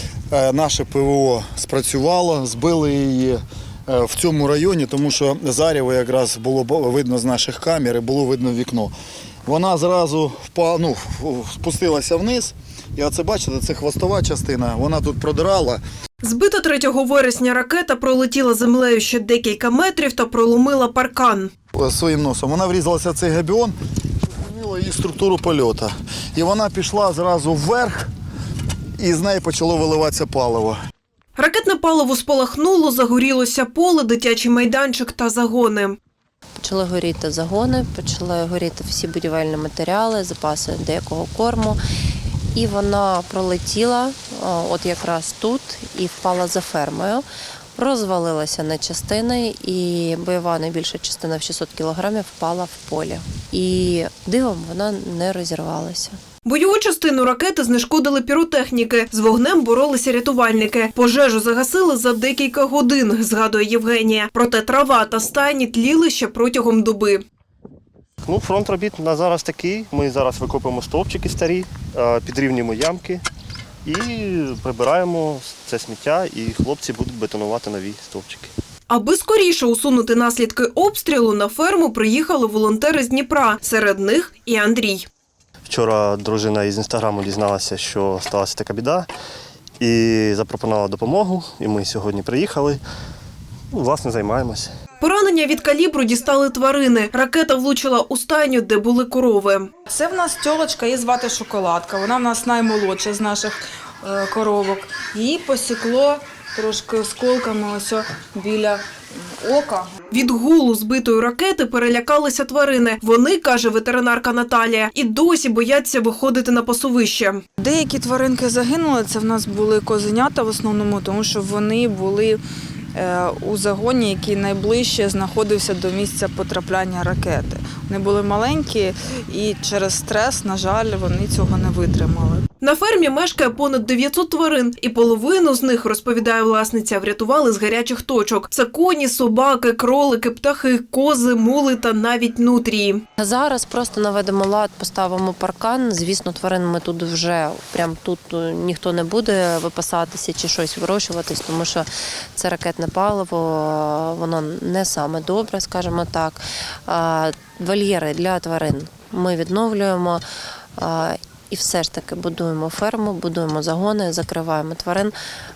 Е, Наше ПВО спрацювало, збили її е, в цьому районі, тому що заряво якраз було видно з наших камер і було видно вікно. Вона зразу впа- ну, спустилася вниз. І оце бачите, це хвостова частина. Вона тут продирала. Збита 3 вересня ракета пролетіла землею ще декілька метрів та проломила паркан. е, своїм носом. Вона врізалася в цей габіон, змінила її структуру польоту. І вона пішла зразу вверх, і з неї почало виливатися паливо. Ракетне паливо спалахнуло, загорілося поле, дитячий майданчик та загони. Почали горіти загони, почали горіти всі будівельні матеріали, запаси деякого корму. І вона пролетіла от якраз тут і впала за фермою, розвалилася на частини, і бойова найбільша частина в 600 кілограмів впала в полі. І дивом вона не розірвалася. Бойову частину ракети знешкодили піротехніки. З вогнем боролися рятувальники. Пожежу загасили за декілька годин, згадує Євгенія. Проте трава та стайні тліли ще протягом доби. Ну, фронт робіт на зараз такий. Ми зараз викопуємо стовпчики старі, е, підрівнюємо ямки і прибираємо це сміття, і хлопці будуть бетонувати нові стовпчики. Аби скоріше усунути наслідки обстрілу, на ферму приїхали волонтери з Дніпра. Серед них і Андрій. Вчора дружина із інстаграму дізналася, що сталася така біда, і запропонувала допомогу. І ми сьогодні приїхали. Ну, власне, займаємося. Поранення від калібру дістали тварини. Ракета влучила у стайню, де були корови. Це в нас тьолочка, її звати Шоколадка. Вона в нас наймолодша з наших е, коровок. Її посікло трошки осколками ось біля ока. Від гулу збитої ракети перелякалися тварини. Вони, каже ветеринарка Наталія, і досі бояться виходити на пасовище. Деякі тваринки загинули. Це в нас були козенята в основному, тому що вони були е, у загоні, який найближче знаходився до місця потрапляння ракети. Вони були маленькі і через стрес, на жаль, вони цього не витримали. На фермі мешкає понад 900 тварин, і половину з них, розповідає власниця, врятували з гарячих точок. Це коні, собаки, кролики, птахи, кози, мули та навіть нутрії. Зараз просто наведемо лад, поставимо паркан. Звісно, тварин ми тут вже прям тут е, ніхто не буде випасатися чи щось вирощуватись, тому що це ракетне паливо, е, воно не саме добре, скажімо так. Вольєри для тварин ми відновлюємо. І все ж таки будуємо ферму, будуємо загони, закриваємо тварин.